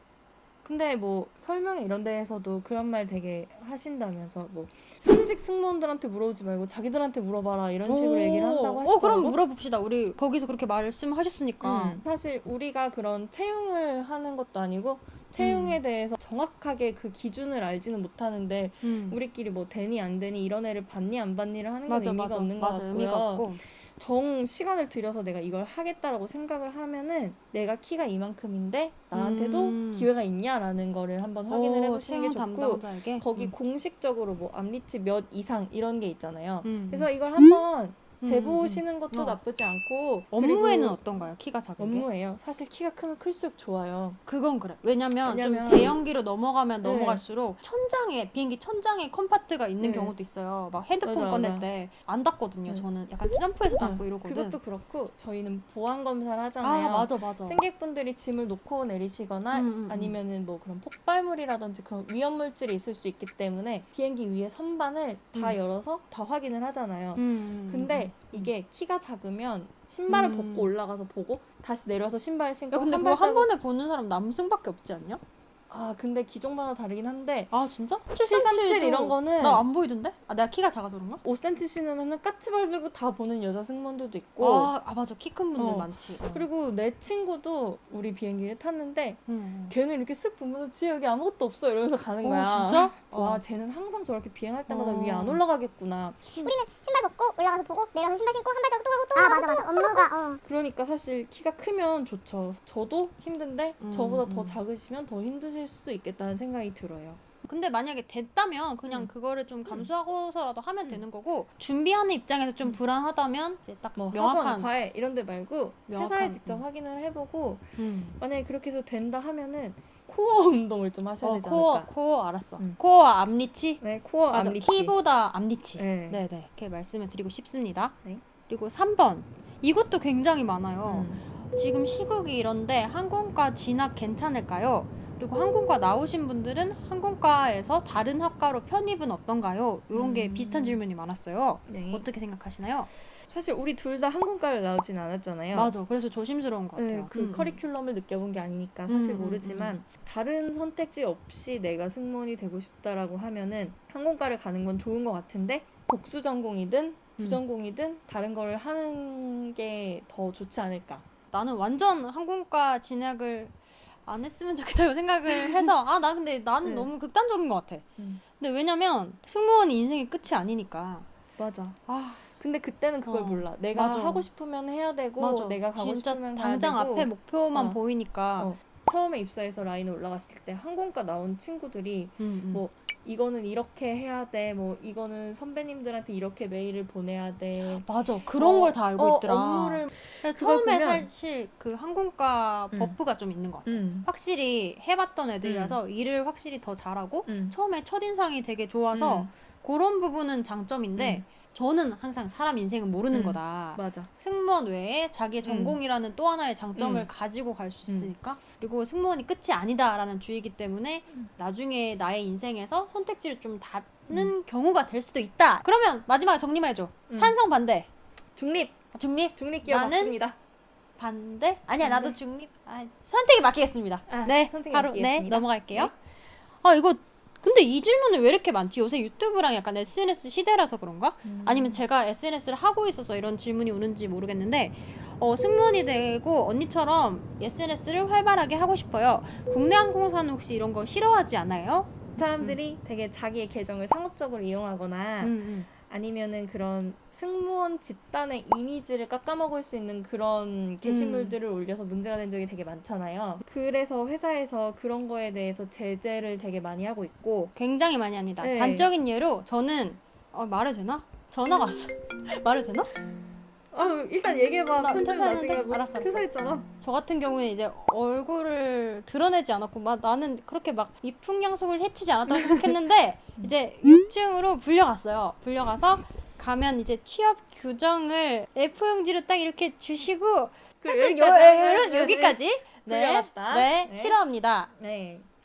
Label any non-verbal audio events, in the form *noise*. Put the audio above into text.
근데 뭐 설명 이런 데에서도 그런 말 되게 하신다면서 뭐 현직 승무원들한테 물어보지 말고 자기들한테 물어봐라 이런 식으로 오. 얘기를 한다고 어, 하시더라고. 그럼 물어봅시다. 우리 거기서 그렇게 말씀하셨으니까. 음. 사실 우리가 그런 채용을 하는 것도 아니고 채용에 음. 대해서 정확하게 그 기준을 알지는 못하는데 음. 우리끼리 뭐 되니 안 되니 이런 애를 받니 안 받니를 하는 건 맞아, 의미가 맞아, 없는 것 맞아, 같고요. 의미가 없고. 정 시간을 들여서 내가 이걸 하겠다라고 생각을 하면은 내가 키가 이만큼인데 나한테도 음. 기회가 있냐라는 거를 한번 확인을 오, 해보시는 게 좋고 담당자에게 거기 음. 공식적으로 뭐 암리치 몇 이상 이런 게 있잖아요. 음. 그래서 이걸 한번 재보시는 것도 어. 나쁘지 않고 업무에는 그리고 어떤가요? 키가 작은 게? 업무예요. 사실 키가 크면 클수록 좋아요. 그건 그래. 왜냐면, 왜냐면- 좀 대형기로 넘어가면 네. 넘어갈수록 천장에 비행기 천장에 컴파트가 있는 네. 경우도 있어요. 막 핸드폰 맞아, 꺼낼 맞아. 때 안 닫거든요. 네. 저는 약간 점프해서 어, 닫고 이러거든. 그것도 그렇고 저희는 보안 검사를 하잖아요. 아 맞아 맞아. 승객분들이 짐을 놓고 내리시거나 음, 음, 음. 아니면은 뭐 그런 폭발물이라든지 그런 위험 물질이 있을 수 있기 때문에 비행기 위에 선반을 다 음. 열어서 다 확인을 하잖아요. 음, 근데 이게 키가 작으면 신발을 음. 벗고 올라가서 보고 다시 내려서 신발을 신고 야 근데 한 그거 한 발자국- 번에 보는 사람 남승밖에 없지 않냐? 아 근데 기종마다 다르긴 한데 아 진짜? 737 이런 거는 나 안 보이던데? 아 내가 키가 작아서 그런가? 5cm 신으면은 까치발 들고 다 보는 여자 승무원들도 있고 아, 아 맞아 키 큰 분들 어. 많지. 그리고 내 친구도 우리 비행기를 탔는데 음. 걔는 이렇게 쓱 보면서 지 여기 아무것도 없어 이러면서 가는 어, 거야. 진짜? 와 어. 쟤는 항상 저렇게 비행할 때마다 어. 위에 안 올라가겠구나. 신발 벗고 올라가서 보고 내려서 신발 신고 한 발자국 또 가고 또 아, 맞아 맞아 업무가 어. 그러니까 사실 키가 크면 좋죠. 저도 힘든데 음, 저보다 더 음. 작으시면 더 힘드실 수도 있겠다는 생각이 들어요. 근데 만약에 됐다면 그냥 음. 그거를 좀 감수하고서라도 하면 음. 되는 거고 준비하는 입장에서 좀 음. 불안하다면 이제 딱 뭐 명확한 학원, 과외 이런 데 말고 회사에 명확한, 직접 음. 확인을 해보고 음. 만약에 그렇게 해서 된다 하면은 코어 *laughs* 운동을 좀 하셔야 어, 되지 코어 않을까. 코어 알았어. 음. 코어와 앞리치. 네, 코어 맞아. 앞리치. 키보다 앞리치. 네. 네, 네. 이렇게 말씀을 드리고 싶습니다. 네. 그리고 3번. 이것도 굉장히 많아요. 음. 지금 시국이 이런데 항공과 진학 괜찮을까요? 그리고 항공과 나오신 분들은 항공과에서 다른 학과로 편입은 어떤가요? 이런 게 음. 비슷한 질문이 많았어요. 네. 어떻게 생각하시나요? 사실 우리 둘 다 항공과를 나오진 않았잖아요. 맞아. 그래서 조심스러운 것 같아요. 네, 그 음, 음. 커리큘럼을 느껴본 게 아니니까 사실 음, 음, 모르지만 다른 선택지 없이 내가 승무원이 되고 싶다라고 하면은 항공과를 가는 건 좋은 것 같은데 복수 전공이든 음. 부전공이든 다른 걸 하는 게 더 좋지 않을까. 나는 완전 항공과 진학을 안 했으면 좋겠다고 *laughs* 생각을 해서 아 나 근데 나는 네. 너무 극단적인 것 같아. 음. 근데 왜냐면 승무원이 인생의 끝이 아니니까. 맞아. 아 근데 그때는 그걸 어, 몰라. 내가 맞아. 하고 싶으면 해야 되고 맞아. 내가 가고 진짜 싶으면 당장 되고. 앞에 목표만 어. 보이니까. 어. 처음에 입사해서 라인에 올라갔을 때 항공과 나온 친구들이 음, 음. 뭐 이거는 이렇게 해야 돼. 뭐 이거는 선배님들한테 이렇게 메일을 보내야 돼. 맞아 그런 어, 걸 다 알고 어, 있더라. 업무를 처음에 보면- 사실 그 항공과 음. 버프가 좀 있는 것 같아. 음. 확실히 해봤던 애들이라서 일을 확실히 더 잘하고 음. 처음에 첫 인상이 되게 좋아서 음. 그런 부분은 장점인데 저는 항상 사람 인생은 모르는 음. 거다. 맞아. 승무원 외에 자기의 전공이라는 또 하나의 장점을 음. 가지고 갈수 음. 있으니까 그리고 승무원이 끝이 아니다라는 주의이기 때문에 음. 나중에 나의 인생에서 선택지를 좀 닫는 경우가 될 수도 있다. 그러면 마지막에 정리해줘. 음. 찬성 반대. 중립. 중립 중립 기업 나는 맞습니다. 반대? 아니야 반대? 나도 중립. 아, 선택이 맡기겠습니다. 아, 네 바로 네 맡기겠습니다. 넘어갈게요. 아 이거 근데 이 질문은 왜 이렇게 많지? 요새 유튜브랑 약간 SNS 시대라서 그런가? 음. 아니면 제가 SNS를 하고 있어서 이런 질문이 오는지 모르겠는데 어, 승무원이 되고 언니처럼 SNS를 활발하게 하고 싶어요. 국내 항공사는 혹시 이런 거 싫어하지 않아요? 사람들이 되게 자기의 계정을 상업적으로 이용하거나 음, 아니면은 그런 승무원 집단의 이미지를 깎아먹을 수 있는 그런 게시물들을 올려서 문제가 된 적이 되게 많잖아요. 그래서 회사에서 그런 거에 대해서 제재를 되게 많이 하고 있고 굉장히 많이 합니다. 네. 단적인 예로 저는 어, 말해도 되나? 전화가 왔어. *laughs* 말해도 되나? 아 일단 얘기해봐 나 편집 퇴사했는데? 나중에 하고 알았어, 알았어. 퇴사했잖아 저 같은 경우에 이제 얼굴을 드러내지 않았고 막 나는 그렇게 막 미풍양속을 해치지 않았다고 생각했는데 *laughs* 이제 6층으로 불려갔어요. 불려가서 가면 이제 취업 규정을 A4용지로 딱 이렇게 주시고 그 약간 여기까지 요- 하면 요- 여기까지 네, 불려갔다. 네, 네. 싫어합니다. 네